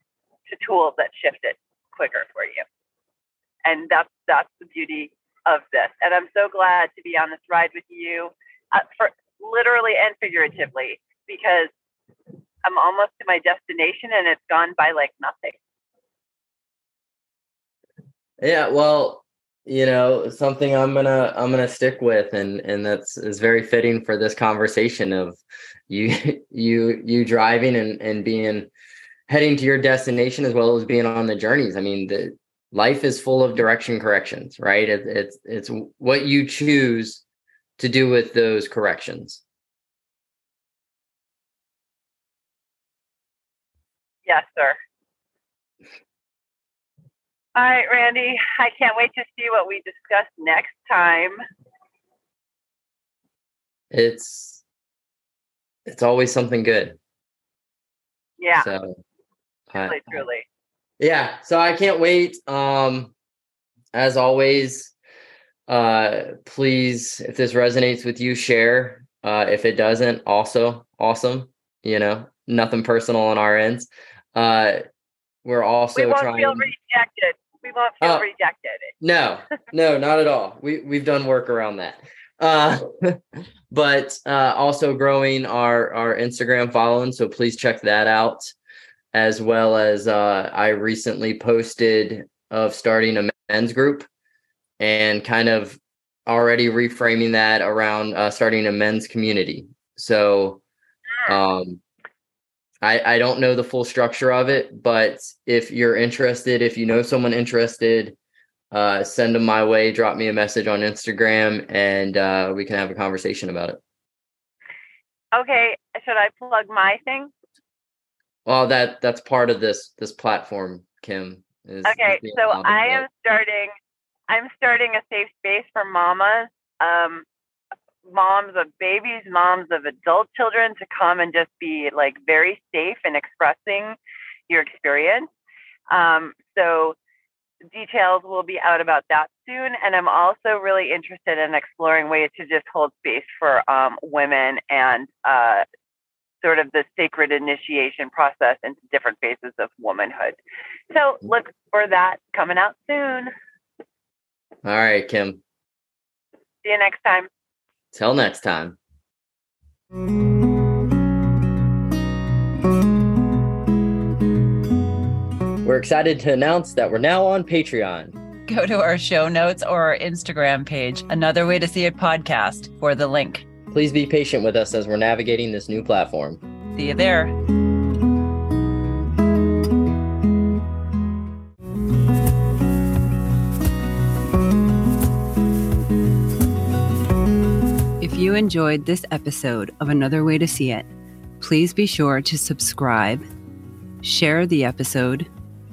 to tools that shift it quicker for you. And that's that's the beauty of this. And I'm so glad to be on this ride with you, uh, for literally and figuratively, because I'm almost to my destination and it's gone by like nothing. Yeah, well, you know, something I'm gonna I'm gonna stick with, and and that's is very fitting for this conversation of you you you driving and and being heading to your destination as well as being on the journeys. I mean, the life is full of direction corrections, right? It, it's it's what you choose to do with those corrections. Yes, sir. All right, Randy. I can't wait to see what we discuss next time. It's it's always something good. Yeah, So I- truly, truly. yeah so i can't wait um as always uh, please, if this resonates with you, share. Uh, if it doesn't, also awesome. You know, nothing personal on our ends. Uh, we're also we won't trying. feel rejected. We won't feel Oh. rejected. No, no, not at all. We we've done work around that. Uh, but uh, also growing our our Instagram following, so please check that out. As well as uh, I recently posted of starting a men's group and kind of already reframing that around uh, starting a men's community. So um, I, I don't know the full structure of it, but if you're interested, if you know someone interested, uh, send them my way, drop me a message on Instagram, and uh, we can have a conversation about it. Okay, should I plug my thing? Well, that that's part of this this platform, Kim. Is, Okay, is so I am starting. I'm starting a safe space for mamas, um, moms of babies, moms of adult children to come and just be like very safe in expressing your experience. Um, so details will be out about that soon, and I'm also really interested in exploring ways to just hold space for um, women and uh, sort of the sacred initiation process into different phases of womanhood. So look for that coming out soon. All right, Kim. See you next time. Till next time. We're excited to announce that we're now on Patreon. Go to our show notes or our Instagram page, Another Way to See It podcast, for the link. Please be patient with us as we're navigating this new platform. See you there. You enjoyed this episode of Another Way to See It, please be sure to subscribe, share the episode,